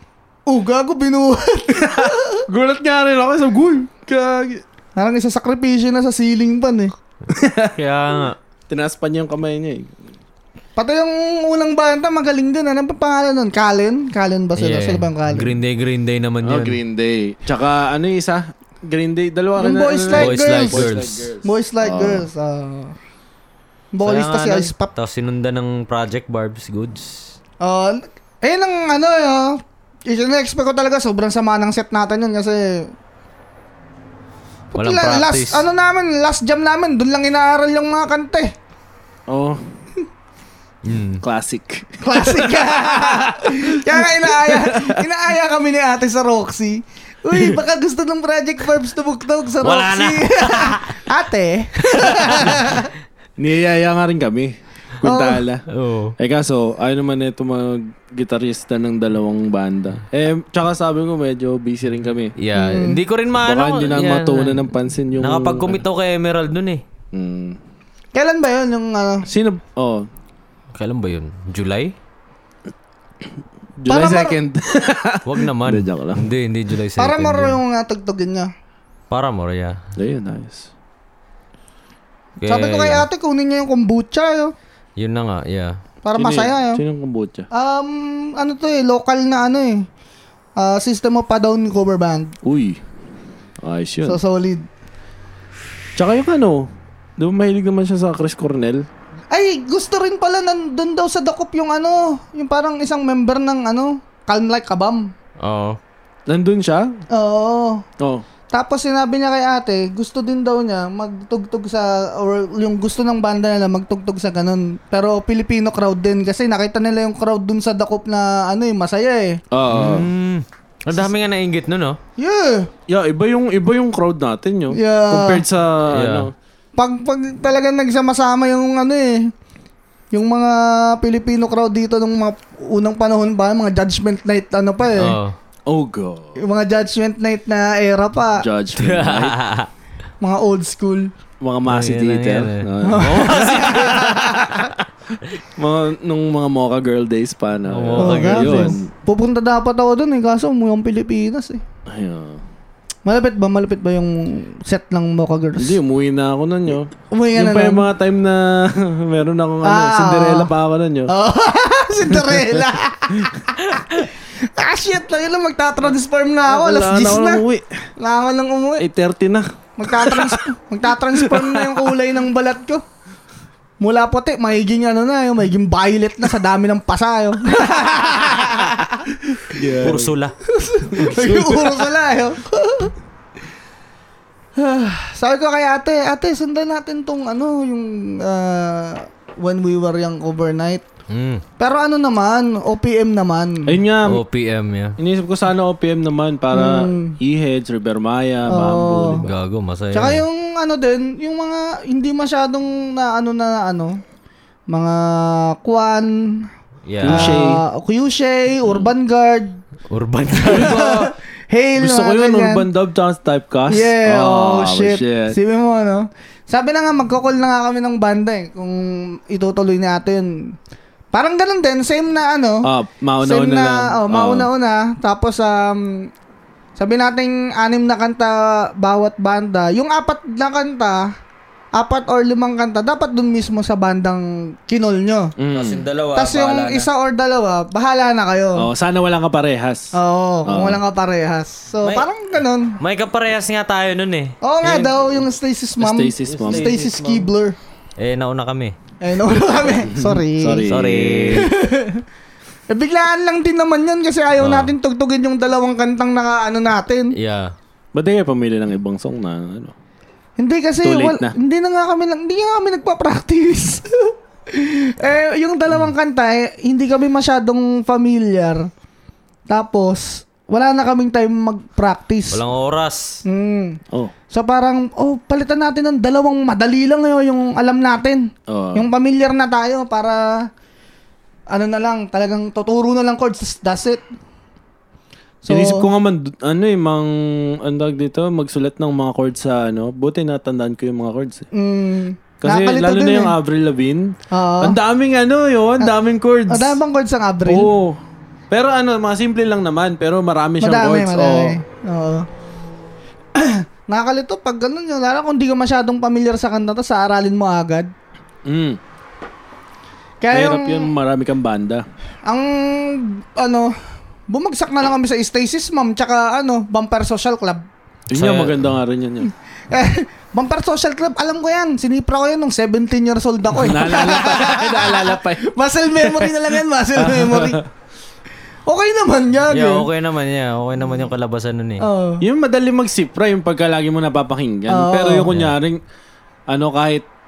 Oh, gago binuhat. Gulat nga rin ako sa gul. Kag... Parang isa sakripisyo na sa ceiling pan eh. Kaya nga. Tinaas pa niya yung kamay niya eh. Pati yung unang banda, magaling din. Anong pa pangalan nun? Kalen? Kalen ba sila? Yeah. Sila ba yung Kalen? Green Day, Green Day naman Oh, yun. Green Day. Tsaka ano yung isa? Green Day, dalawa Yung na- Boys ano na- Like Boys Girls. Like Boys Girls. Boys Like Oh. Girls. Uh, Vocalista si Ice Pop. Tapos sinundan ng Project Barbs Goods. Uh, eh, nang ano, eh, uh, expect ko talaga sobrang sama ng set natin yun kasi... Walang La- practice. Last, ano namin, last jam namin, doon lang inaaral yung mga kante. Oh, Mm. classic. Classic. Kaya nga inaaya, inaaya kami ni ate sa Roxy. Uy, baka gusto ng Project Verbs tumugtog sa Wala Roxy. ate. Niyayaya nga rin kami. Kuntala. Hmm. Oo. Eh kaso, ayaw naman ito mga gitarista ng dalawang banda. Eh, tsaka sabi ko medyo busy rin kami. Yeah, hindi ko rin maano. Baka hindi na yeah, matuunan ng pansin yung... Ano? Nakapag-commit ako kay Emerald nun eh. Mm. Kailan ba yun yung ano? Sino? Oh, Kailan ba yun? July? July Para mar- 2nd. Wag naman. Hindi, joke lang. Hindi, hindi July 2nd. Para maro yun. yung uh, tugtogin niya. Para maro, yeah. Ayun, nice. Kaya, Sabi ko kay ate, kunin niya yung kombucha. eh. Yo, Yun na nga, yeah. para Sino masaya. eh. yun? Yo. Sino yung kombucha? Um, ano to eh, local na ano eh. Ah, system of a Down cover band. Uy. Ayos yun. So solid. Tsaka yung ano, di ba mahilig naman siya sa Chris Cornell? Ay, gusto rin pala nandun daw sa Dakop yung ano, yung parang isang member ng ano, Calm Like Kabam. Oo. Nandun siya? Oo. Oh. Tapos sinabi niya kay ate, gusto din daw niya magtugtog sa, or yung gusto ng banda nila magtugtog sa ganun. Pero Filipino crowd din kasi nakita nila yung crowd dun sa Dakop na ano eh, masaya eh. Oo. Mm. Ang dami nga nainggit nun, oh. no? Yeah! Yeah, iba yung iba yung crowd natin, yo. Yeah. Compared sa ano. Yeah. pag, pag talagang nagsama-sama yung ano eh, yung mga Filipino crowd dito nung mga unang panahon pa, mga judgment night ano pa eh. Oo. Oh god. Yung mga judgment night na era pa, Judgment night. mga old school. Mga Masi Ayan, Theater. ayan, Ah. mga, nung mga Mocha Girl days pa na. Oo, Oh, Mocha Girl Oh, grabe. Yun. Pupunta dapat ako dun eh, kaso umuwi ang Pilipinas eh. Ayun. Malapit ba? Malapit ba yung set ng Mocha Girls? Hindi, umuwi na ako nun, yo. Umuwi ka Yung na pa yung nun. mga time na meron akong ano, Ah, Cinderella oo. pa ako nun, yo. Oh, Cinderella! ah, shit lang. Yun lang, magta-transform na ako. Alas Wala 10 ako na. nang Uwi. Wala ka nang umuwi. 8.30 na. Magtatrans magtatransform na yung kulay ng balat ko. Mula puti, magiging ano na, yung magiging violet na sa dami ng pasayo. Yeah. Ursula. Magiging uro sila yun. Sabi ko kay ate, ate, sundan natin tong ano, yung ah, When We Were Young Overnight. Mm. Pero ano naman, OPM naman. Ayun nga, OPM, yeah. Iniisip ko sana OPM naman para Hmm. E-Heads, River Maya, Oo. Mambo. di ba? Gago, masaya. Tsaka yung ano din, yung mga hindi masyadong na ano na ano, mga Kwan, yeah. Yung- Cushey. ah, Cushey, Mm-hmm. Urban Guard, Diba? Urban. Hail, Gusto ko mga yun, ganyan. Urban Dub Chance Typecast. Yeah, oh, Ah, shit. Sabi mo, ano? Sabi na nga, magkakol na nga kami ng banda eh, kung itutuloy natin. Parang ganun din, same na ano. Ah, same mauna-una na, lang. Ah. oh, mauna-una. Tapos, um, sabi natin, anim na kanta bawat banda. Yung apat na kanta, apat or limang kanta, dapat dun mismo sa bandang kinol nyo. Mm. Tapos yung dalawa, Tapos bahala yung na. isa or dalawa, bahala na kayo. Oh, sana walang kaparehas. Oo, kung Oo. walang kaparehas. So, May- parang ganun. May kaparehas nga tayo nun eh. Oo nga daw, yung Stasis Mom. Stasis Mom. Stasis Keebler. Eh, nauna kami. Eh, nauna kami. Sorry. Sorry. Sorry. Eh, biglaan lang din naman yun kasi ayaw Ah. Oo. natin tugtugin yung dalawang kantang naka ano natin. Eh, yeah. Ba't di kayo pamili ng ibang song na ano? Hindi kasi, Too late wal- na. hindi na nga kami lang, hindi nga kami nagpa-practice. eh, yung dalawang Hmm. kanta, eh, hindi kami masyadong familiar. Tapos, wala na kaming time mag-practice. Walang oras. Mm. Oh. So parang, oh, palitan natin ng dalawang madali lang yun, yung alam natin. Oh. yung familiar na tayo para, ano na lang, talagang tuturo na lang chords, tas that's it. So, Sinisip ko nga man, ano eh, mang, andag dito, magsulat ng mga chords sa ano. Buti natandaan ko yung mga chords. eh. Mm, Kasi nakakalito lalo din na eh. yung Oh. Ah, Avril Lavigne. Oo. Ang daming ano yun, ang daming chords. Ang dami bang chords ang Abril? Oo. Pero ano, mga simple lang naman. Pero marami siyang Madami, chords. madami. Oo. Oo. Nakakalito pag ganun yun. Lalo kung di ka masyadong familiar sa kanta, tapos aaralin mo agad. Mm. Kaya Mahirap yun, yung, marami kang banda. ang, ano, bumagsak na lang kami sa Stasis Mom, tsaka ano, Vampire Social Club. Yun Sa- nga, maganda nga rin yun. yun. Eh, Vampire Social Club, alam ko yan. Sinipra ko yan nung 17 years old ako eh. Naalala pa. Naalala pa. yun. muscle memory na lang yan, muscle memory. Okay naman yan. Yeah, eh. Ah. okay naman yeah. Okay naman yung kalabasan nun eh. Oo. Yung madali magsipra, yung pagka lagi mo napapakinggan. Oo. Pero yung kunyaring, ano, kahit